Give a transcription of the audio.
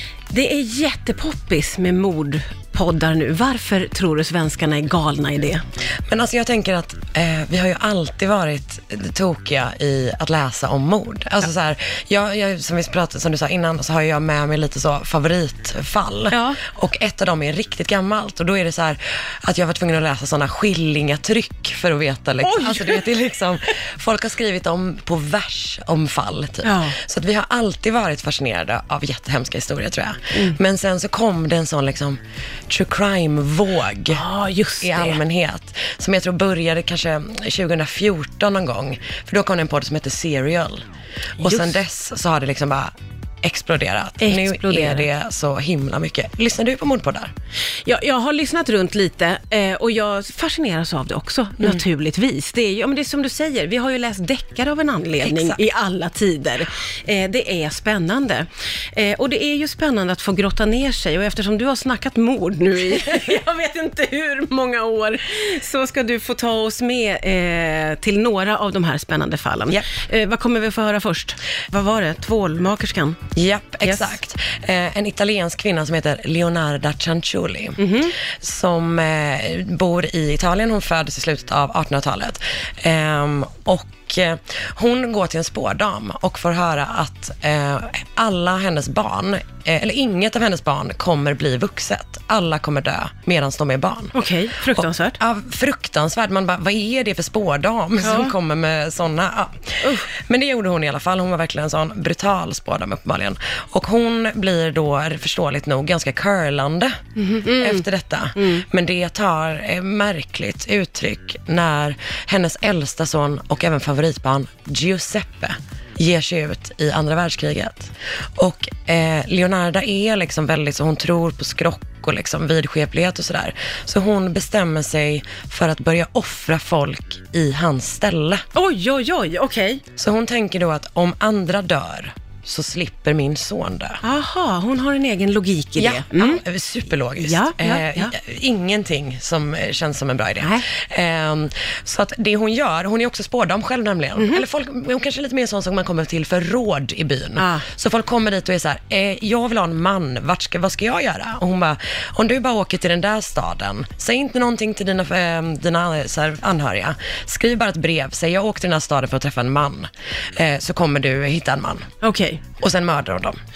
Det är jättepoppis med mordpoddar nu. Varför tror du svenskarna är galna i det? Men alltså jag tänker att eh, vi har ju alltid varit tokiga i att läsa om mord. Alltså så här, jag, jag, som, vi pratade, som du sa innan så har jag med mig lite så favoritfall. Ja. Och ett av dem är riktigt gammalt och då är det så här att jag var tvungen att läsa sådana skillingatryck för att veta. Liksom. Oj! Alltså, du vet, det är liksom, folk har skrivit om på vers om fall. Typ. Ja. Så att vi har alltid varit fascinerade av jättehemska historier tror jag. Mm. Men sen så kom det en sån liksom true crime-våg Ja, just i allmänhet. Som jag tror började kanske 2014 någon gång. För då kom det en podd som hette Serial. Och Just sen dess så har det liksom bara exploderat. Exploderat. Nu är det så himla mycket. Lyssnar du på mordpoddar? Jag, jag har lyssnat runt lite eh, och jag fascineras av det också, Mm. naturligtvis. Det är ju, ja, men det är som du säger, vi har ju läst deckare av en anledning Exakt. i alla tider. Eh, det är spännande. Eh, och det är ju spännande att få grotta ner sig och eftersom du har snackat mord nu i, jag vet inte hur många år, så ska du få ta oss med eh, till några av de här spännande fallen. Ja. Eh, vad kommer vi få höra först? Vad var det? Tvålmakerskan? Japp, Yes. exakt. Eh, en italiensk kvinna som heter Leonarda Cianciulli, som eh, bor i Italien. Hon föddes i slutet av 1800-talet. Ehm, och eh, hon går till en spårdam och får höra att eh, alla hennes barn, eh, eller inget av hennes barn kommer bli vuxet. Alla kommer dö medan de är barn. Okej, fruktansvärt. Och, ja, fruktansvärt. Man bara, vad är det för spårdam Ja. som kommer med sådana? Ja. Men det gjorde hon i alla fall. Hon var verkligen en sån brutal spårdam uppenbarligen. Och hon blir då förståeligt nog ganska curlande Mm-hmm. efter detta. Mm. Men det tar eh, märkligt uttryck när hennes äldsta son och även favoritbarn Giuseppe ger sig ut i andra världskriget. Och eh, Leonarda är liksom väldigt så, hon tror på skrock och liksom vidskeplighet och sådär. Så hon bestämmer sig för att börja offra folk i hans ställe. Oj, oj, oj, okej. Så hon tänker då att om andra dör så slipper min son dö. Aha, hon har en egen logik i Ja, det. Mm. ja, superlogiskt. Ja, ja, Eh, ja. Ingenting som eh, känns som en bra idé. Nej. Ehm, så att det hon gör, hon är också spårdam själv nämligen. Mhm. Eller folk, hon kanske är lite mer sån som man kommer till för råd i byn. Ah. Så folk kommer dit och är så här, eh, jag vill ha en man, Vart ska, vad ska jag göra? Och hon bara, om du bara åker till den där staden, säg inte någonting till dina, eh, dina eh, så här, anhöriga. Skriv bara ett brev, säg jag åker till den här staden för att träffa en man. Eh, så kommer du hitta en man. Okej. Och sen mördar hon dem.